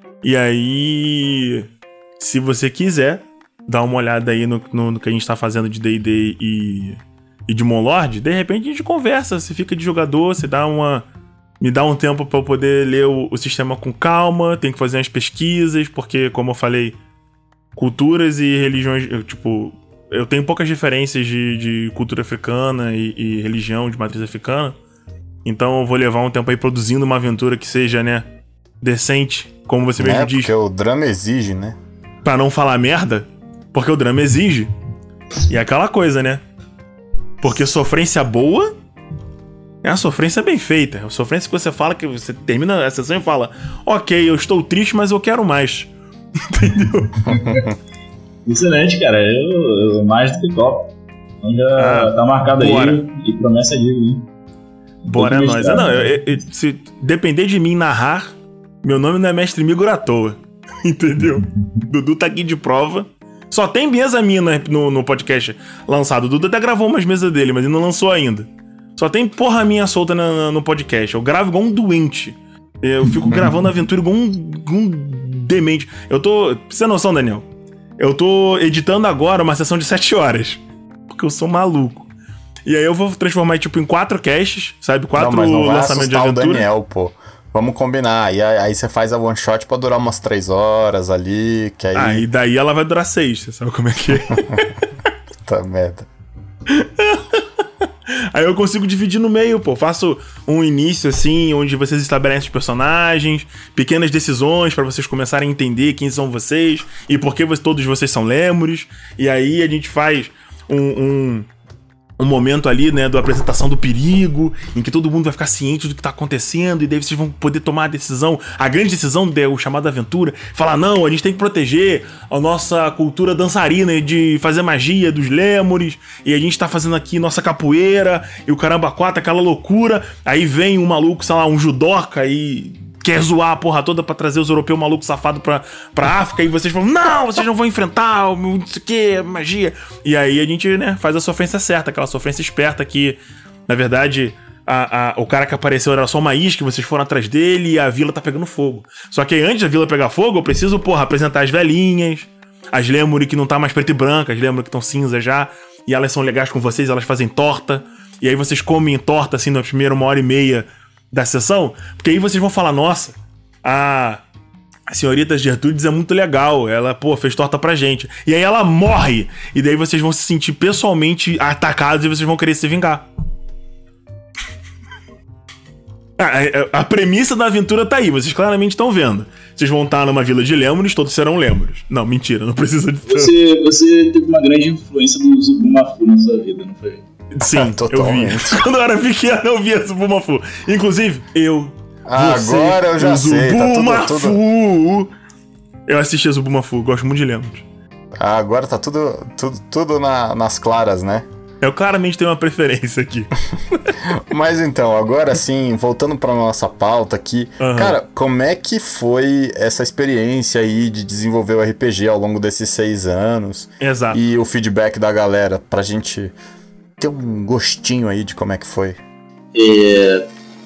E aí. Se você quiser, dá uma olhada aí no, no- no que a gente tá fazendo de DD e, e de Monlord, de repente a gente conversa. Você fica de jogador, você dá uma. Me dá um tempo pra eu poder ler o, o sistema com calma, tem que fazer umas pesquisas, porque, como eu falei, culturas e religiões. eu, tipo, eu tenho poucas referências de, de cultura africana e, e religião de matriz africana. Então eu vou levar um tempo aí produzindo uma aventura que seja, né, decente, como você mesmo É, diz, porque o drama exige, né? Pra não falar merda, porque o drama exige. E é aquela coisa, né? Porque sofrência boa é a sofrência bem feita. É a sofrência que você fala que você termina a sessão e fala: Ok, eu estou triste, mas eu quero mais. Excelente, cara. Eu, eu mais do que top. Já Ah, tá marcado bora. aí e promessa de? Bora nós. mestrar, Não, né? eu- eu- se depender de mim narrar, meu nome não é Mestre Migor à toa. Entendeu? Dudu tá aqui de prova. Só tem mesa minha no, no, no podcast lançado. O Dudu até gravou umas mesas dele, mas ele não lançou ainda. Só tem porra minha solta na- na- no podcast. Eu gravo igual um doente. Eu fico gravando aventura igual um, um demente. Eu tô. Pra você ter noção, Daniel? Eu tô editando agora uma sessão de 7 horas. Porque eu sou maluco. E aí eu vou transformar tipo em quatro casts, sabe? Quatro não, mas não lançamentos de assustar o aventura. Daniel, pô. Vamos combinar. E aí, você faz a one shot pra durar umas três horas ali, que aí. Ah, e daí ela vai durar seis, você sabe como é que é? Puta merda. Aí eu consigo dividir no meio, pô. Faço um início assim, onde vocês estabelecem os personagens, pequenas decisões pra vocês começarem a entender quem são vocês e por que todos vocês são lemures. E aí a gente faz um, um, um momento ali, né, da apresentação do perigo, em que todo mundo vai ficar ciente do que tá acontecendo, e daí vocês vão poder tomar a decisão, a grande decisão do chamado aventura, falar, não, a gente tem que proteger a nossa cultura dançarina de fazer magia dos lêmures, e a gente tá fazendo aqui nossa capoeira, e o caramba quatro, aquela loucura, aí vem um maluco, sei lá, um judoca e quer zoar a porra toda pra trazer os europeus malucos safados pra, pra África, e vocês falam, não, vocês não vão enfrentar, não sei o que, magia. E aí a gente, né, faz a sofrência certa, aquela sofrência esperta que, na verdade, a, a- o cara que apareceu era só uma isca, vocês foram atrás dele e a vila tá pegando fogo. Só que antes da vila pegar fogo, eu preciso, porra, apresentar as velhinhas, as Lemuri que não tá mais preto e branca, as Lemuri que estão cinza já, e elas são legais com vocês, elas fazem torta, e aí vocês comem torta assim na primeira uma hora e meia da sessão, porque aí vocês vão falar, nossa, a, a senhorita Gertrudes é muito legal, ela, pô, fez torta pra gente. E aí ela morre, e daí vocês vão se sentir pessoalmente atacados e vocês vão querer se vingar. A, a- a premissa da aventura tá aí, vocês claramente estão vendo. Vocês vão estar numa vila de lêmures, todos serão lêmures. Não, mentira, não precisa de. Você, você teve uma grande influência do Zubumafu na sua vida, não foi? Sim, eu vi. Totalmente. Quando eu era pequeno, eu via Zubumafu. Inclusive, eu. Ah, você, agora eu já sei, tá tudo- Zubumafu. tudo- Eu assisti Zubumafu, gosto muito de lêmures. Ah, agora tá tudo, tudo, tudo na- nas claras, né? Eu claramente tenho uma preferência aqui. Mas então, agora sim, voltando para nossa pauta aqui, uhum. cara, como é que foi essa experiência aí de desenvolver o RPG ao longo desses seis anos? Exato. E o feedback da galera, pra gente ter um gostinho aí de como é que foi. É,